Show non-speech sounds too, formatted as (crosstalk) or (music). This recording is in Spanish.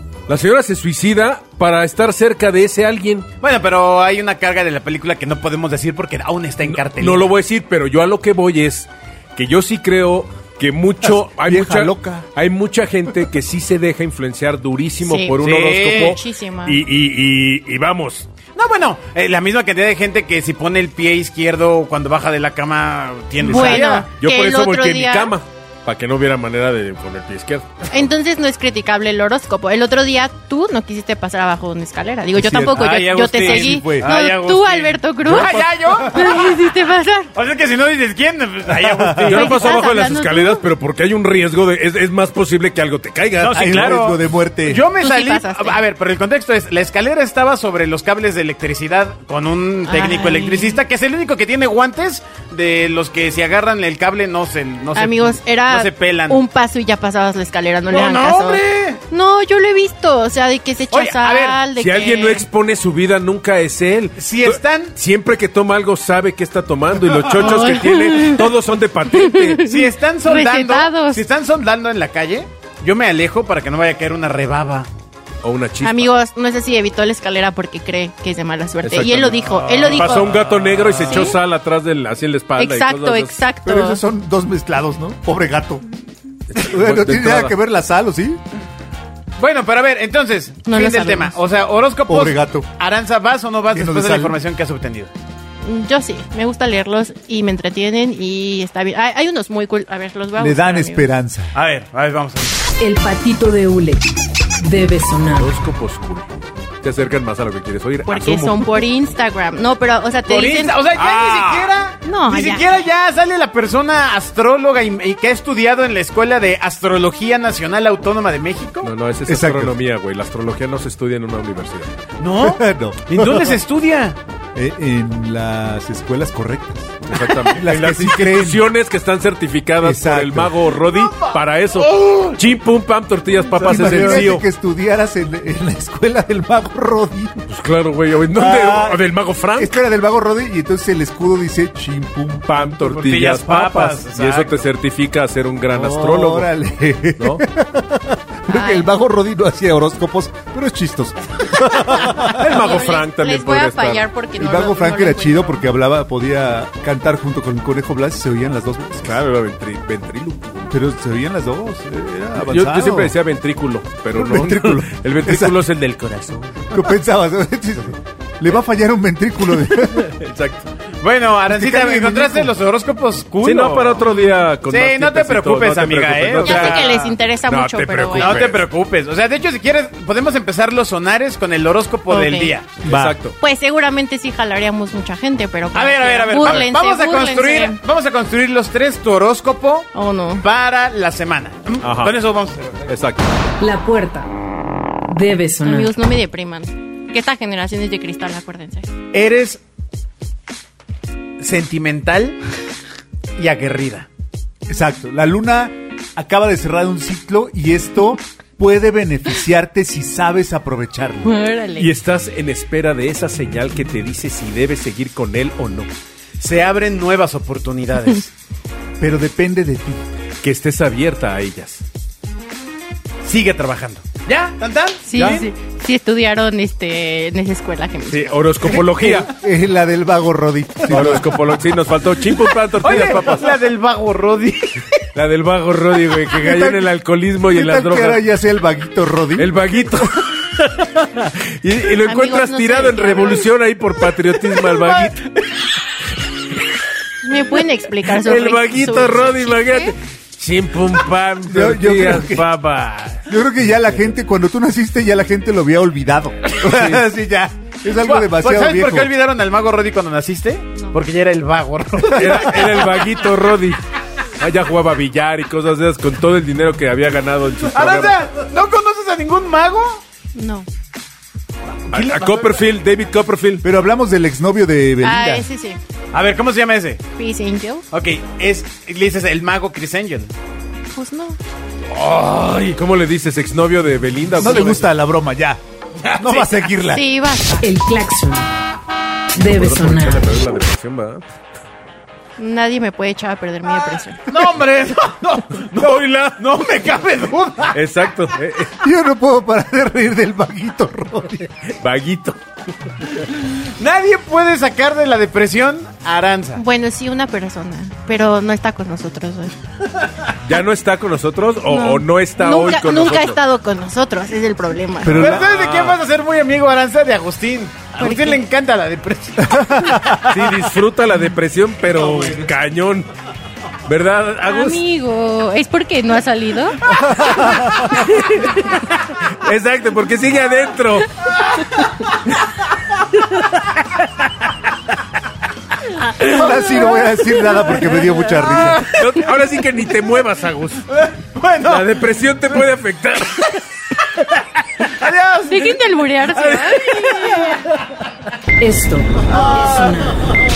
la señora se suicida para estar cerca de ese alguien. Bueno, pero hay una carga de la película que no podemos decir porque aún está en cartelera. No lo voy a decir, pero yo a lo que voy es que yo sí creo que mucho hay Vieja mucha loca. hay mucha gente que sí se deja influenciar durísimo Sí. por un Sí. horóscopo Muchísima. y, y- y- y vamos No, bueno, eh, la misma cantidad de gente que si pone el pie izquierdo cuando baja de la cama tiene esa Bueno. idea. Yo Que por el eso otro volteé día- mi cama, para que no hubiera manera de poner pie izquierdo. Entonces no es criticable el horóscopo. El otro día tú no quisiste pasar abajo de una escalera. Digo, Es yo cierto. tampoco, yo- Ay, yo, te Agustín, seguí. fue. No, Ay, tú, Agustín. Alberto Cruz. Ah, ya, (laughs) yo. No quisiste pasar. O sea que si no dices quién, pues, ahí Agustín. Yo no Ay, paso ¿estás abajo de las hablando escaleras, tú? pero porque hay un riesgo de. Es, es más posible que algo te (laughs) caiga. No, sí, Hay un claro. riesgo de muerte. Yo me Tú sí salí. pasaste. a ver, pero el contexto es: la escalera estaba sobre los cables de electricidad con un técnico Ah. Ay. electricista que es el único que tiene guantes de los que si agarran el cable no se. No se- Amigos, era No se pelan. un paso y ya pasabas la escalera, no, le No, hagan no, caso. hombre. No, yo lo he visto, o sea, de que se echa Oye, a ver, sal, de Si que- alguien no expone su vida, nunca es él. Si Tú- están- Siempre que toma algo, sabe qué está tomando. Y los chochos que tiene, todos son de patente. Si están soldando. Recetados. Si están soldando en la calle, yo me alejo para que no vaya a caer una rebaba. O una chispa. Amigos, no sé si evitó la escalera porque cree que es de mala suerte. Y él lo dijo, él lo dijo. Pasó un gato negro y se ¿Sí? echó sal atrás de la, así en la espalda. y Exacto, cosas así. exacto. Pero esos son dos mezclados, ¿no? Pobre gato. (laughs) Bueno, no tiene de nada entrada. que ver la sal, ¿o sí? Bueno, pero a ver, entonces, No fin lo del sabemos. tema. O sea, horóscopos. Pobre gato. Aranza, ¿vas o no vas Lleno de después de la sal. información que has obtenido? Yo sí, me gusta leerlos y me entretienen y está bien. Hay, hay unos muy cool, a ver, los voy a Le buscar, dan amigos. esperanza. A ver, a ver, vamos a ver. El patito de hule debe sonar. Horóscopo oscuro. Te acercan más a lo que quieres oír. Porque asumo. son por Instagram. No, pero, o sea, te Por dicen... Insta, o sea, ya Ah. ni siquiera. No, ni ya. siquiera ya sale la persona astróloga y, y que ha estudiado en la Escuela de Astrología Nacional Autónoma de México. No, no, esa es Exacto. astronomía, güey. La astrología no se estudia en una universidad. (laughs) ¿No? (laughs) No. ¿En dónde se estudia? Eh, en las escuelas correctas. (laughs) Exactamente. Las En que las sí creen. instituciones que están certificadas Exacto. por el mago Rodi para eso. ¡Oh! Chim, pum, pam, tortillas, papas, es el Imagínate CEO. que estudiaras en, en la escuela del mago Rodi. Pues claro, güey. ¿en ¿Dónde? Ah. ¿Del mago Frank? Escuela del mago Rodi y entonces el escudo dice chim pum pam. Pam, Tortillas, tortillas, papas. papas, Y eso exacto. te certifica a ser un gran astrólogo. Oh, Órale. (laughs) ¿No? Creo que Ay. el mago Rodi no hacía horóscopos, pero es chistoso. El mago (laughs) Les- Frank también Les voy podría a estar. fallar porque El no mago lo- Frank no lo era chido encuentro. porque hablaba, podía cantar junto con el conejo Blas y se oían las dos voces. Claro, era ventri- ventríloco. Pero se oían las dos. Era Yo, avanzado. yo siempre decía ventrículo, (laughs) pero no. Ventrículo. (laughs) El ventrículo es el del corazón. Lo pensabas. (laughs) ¿no? Le va a fallar un ventrículo. (laughs) de- Exacto. Bueno, Es Arancita, que ¿me encontraste cambia el los horóscopos cool? Sí, no, para otro día con Sí, más no te tiempecito, preocupes, te amiga, preocupes, ¿eh? no te- Ya sé Ah. que les interesa No mucho, te pero bueno. No Pues. te preocupes. O sea, de hecho, si quieres, podemos empezar los sonares con el horóscopo Ok. del día. Va. Exacto. Pues seguramente sí jalaríamos mucha gente, pero... A ver, a ver, a ver. va- Búrlense, vamos a búrlense. construir, vamos a construir los tres tu horóscopo Oh, no. para la semana. Ajá. Con eso vamos. a hacer. Exacto. La puerta debe sonar. Amigos, no me depriman. Que esta generación es de cristal, acuérdense. Eres sentimental y aguerrida. Exacto. La luna acaba de cerrar un ciclo y esto puede beneficiarte si sabes aprovecharlo. Órale. Y estás en espera de esa señal que te dice si debes seguir con él o no. Se abren nuevas (laughs) oportunidades. Pero depende de ti. Que estés abierta a ellas. Sigue trabajando. ¿Ya? ¿Tan tan? Sí, ¿Ya? sí, sí estudiaron este, en esa escuela que me Sí, horoscopología. Es la del vago Rodi. Sí. Horoscopología. (laughs) Sí, nos faltó chimpo para tortillas, Oye, papas. la del vago (laughs) Rodi. La del vago Rodi, güey, que cayó en el alcoholismo y ¿Qué en las tal que ahora drogas. ya sea el vaguito Rodi? El vaguito. (laughs) y, y lo Amigos, encuentras no tirado sé. en revolución ahí por patriotismo al vaguito. (laughs) ¿Me pueden explicar su El ri- vaguito su- Rodi, su imagínate. chiste? Chim pum pam, Yo- yo creo tortillas, que- papas. Yo creo que ya la gente, cuando tú naciste, ya la gente lo había olvidado. (laughs) Sí, ya. Es algo demasiado ¿Sabes viejo. por qué olvidaron al mago Rodi cuando naciste? Porque ya (laughs) era el vago Rodi. Era, era el vaguito Rodi. Allá jugaba billar y cosas de esas con todo el dinero que había ganado en sus programas. Aranza, ¿no conoces a ningún mago? No. A, a Copperfield, David Copperfield. Pero hablamos del exnovio de Belinda. Ah, ese sí. A ver, ¿cómo se llama ese? Peace Angel. Ok, es, le dices el mago Chris Angel. Pues no. Ay, ¿cómo le dices? Exnovio de Belinda. No güey. le gusta la broma, ya. No va a seguirla. Ah. Sí, basta. El claxon debe Perdón por echarle sonar. a perder la depresión, ¿verdad? Nadie me puede echar a perder mi depresión. Ah. No, hombre, no, no, no, oíla, no me cabe duda. Exacto. (laughs) eh, eh, Yo no puedo parar de reír del vaguito Rodi. vaguito. Nadie puede sacar de la depresión a Aranza. Bueno, sí, una persona, pero no está con nosotros hoy. ¿Ya no está con nosotros o o no, está hoy nunca con nunca ha nosotros? estado con nosotros, ese es el problema. Pero Pero la- ¿sabes de quién vas a ser muy amigo, Aranza? De Agustín. A usted le encanta la depresión. (laughs) Sí, disfruta la depresión, pero cañón. ¿Verdad, Agus? Amigo, ¿es porque no ha salido? (laughs) Exacto, porque sigue adentro. Oh, Ahora sí no voy a decir nada porque me dio mucha risa. No- ahora sí que ni te muevas, Agus. Bueno, La depresión te puede afectar. adiós. Dejen de alburearse. Esto es sonar